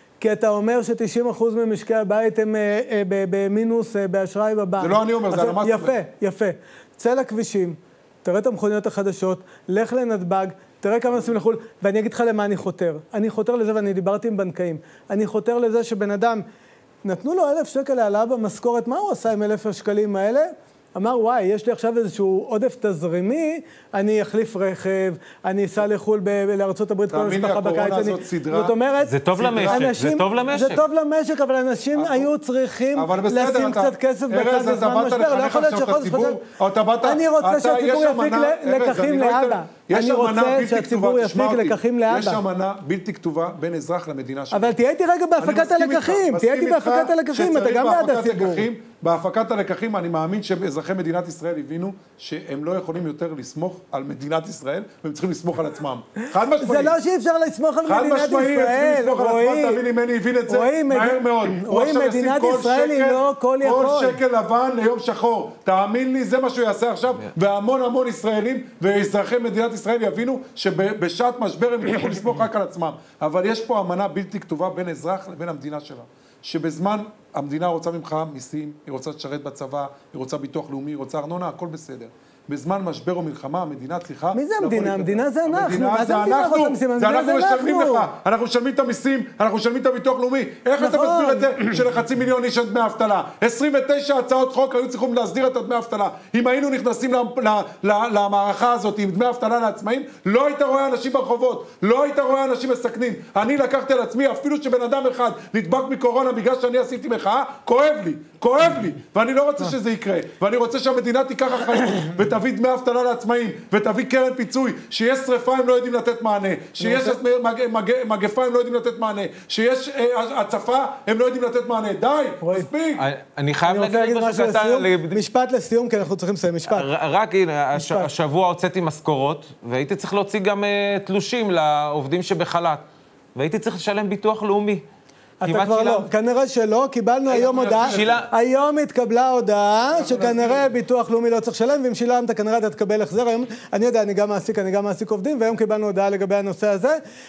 כי אתה אומר ש-90% ממשקי הבית הם אה, אה, במינוס אה, באשראי בבנק. זה לא אני אומר, זה הלמ"ס יפה. יפה. צא לכבישים, תראה את המכוניות החדשות, לך לנתב"ג, תראה כמה נוסעים לחו"ל, ואני אגיד לך למה אני חותר. אני חותר לזה, ואני דיברתי עם בנקאים, אני חותר לזה שבן אדם, נתנו לו אלף שקל העלאה במשכורת, מה הוא עשה עם אלף השקלים האלה? אמר, וואי, יש לי עכשיו איזשהו עודף תזרימי, אני אחליף רכב, אני אסע לחו"ל ב- לארצות הברית, כל תאמין לי, המשפחה הקורונה בקיץ. אני- הזאת סדרה. זאת אומרת, זה טוב למשק, זה אנשים- טוב למשק. זה טוב למשק, אבל אנשים היו צריכים לשים קצת כסף בצד בזמן משבר. לא יכול להיות שחודש. או אתה באת- אני רוצה שהציבור יפיק לקחים לא לאבא. יש אני אמנה רוצה בלתי שהציבור כתובה, תשמע יפיק. לקחים יש לאבא. אמנה בלתי כתובה בין אזרח למדינה שלו. אבל תהיה איתי רגע בהפקת הלקחים, תהיה איתי בהפקת הלקחים, אתה גם בעד הציבור. בהפקת הלקחים אני מאמין שאזרחי מדינת ישראל הבינו שהם לא יכולים יותר לסמוך על מדינת ישראל, והם צריכים לסמוך על עצמם. חד משמעית. זה לא שאי אפשר לסמוך על חד מדינת משמעית, הם צריכים ישראל, לסמוך על עצמם, רועי. תאמין לי, מני הבין את זה רועי, מהר מאוד. רועי, מדינת ישראל היא לא כל יכול. כל שקל לבן ליום שחור. תאמין לי, זה מה שהוא יעשה עכשיו, והמון המון ישראלים ואזרחי מדינת ישראל יבינו שבשעת משבר הם יצטרכו לסמוך רק על עצמם. אבל יש פה אמנה בלתי כתובה בין אזרח לבין המדינה שלה. שבזמן המדינה רוצה ממך מיסים, היא רוצה לשרת בצבא, היא רוצה ביטוח לאומי, היא רוצה ארנונה, הכל בסדר. בזמן משבר או מלחמה המדינה צריכה... מי זה המדינה? המדינה זה אנחנו. המדינה מה זה המדינה אנחנו? זה אנחנו זה משלמים אנחנו. לך, אנחנו משלמים את המיסים, אנחנו משלמים את הביטוח לאומי. איך אתה נכון. מסביר את זה שלחצי מיליון איש אין דמי אבטלה? 29 הצעות חוק היו צריכים להסדיר את הדמי אבטלה. אם היינו נכנסים למערכה הזאת עם דמי אבטלה לעצמאים, לא היית רואה אנשים ברחובות, לא היית רואה אנשים מסכנים. אני לקחתי על עצמי, אפילו שבן אדם אחד נדבק מקורונה בגלל שאני עשיתי מחאה, כואב לי, כואב לי, ואני לא רוצה שזה יקרה. ואני רוצה שהמדינה תיקח אחריות ותביא דמי אבטלה לעצמאים, ותביא קרן פיצוי, שיש שרפה הם לא יודעים לתת מענה, שיש מג, מג, מגפה הם לא יודעים לתת מענה, שיש אה, הצפה הם לא יודעים לתת מענה, די. מספיק. אני חייב אני רוצה להגיד משהו לסיום, ל- משפט לסיום, כי אנחנו צריכים לסיים, משפט. ר- רק הנה. השבוע הוצאתי משכורות, והייתי צריך להוציא גם אה, תלושים לעובדים שבחל"ת, והייתי צריך לשלם ביטוח לאומי. אתה כבר לא. כנראה שלא, קיבלנו היום הודעה, היום התקבלה הודעה שכנראה ביטוח לאומי לא צריך לשלם, ואם שילמת כנראה אתה תקבל החזר. היום, אני יודע, אני גם מעסיק, אני גם מעסיק עובדים, והיום קיבלנו הודעה לגבי הנושא הזה.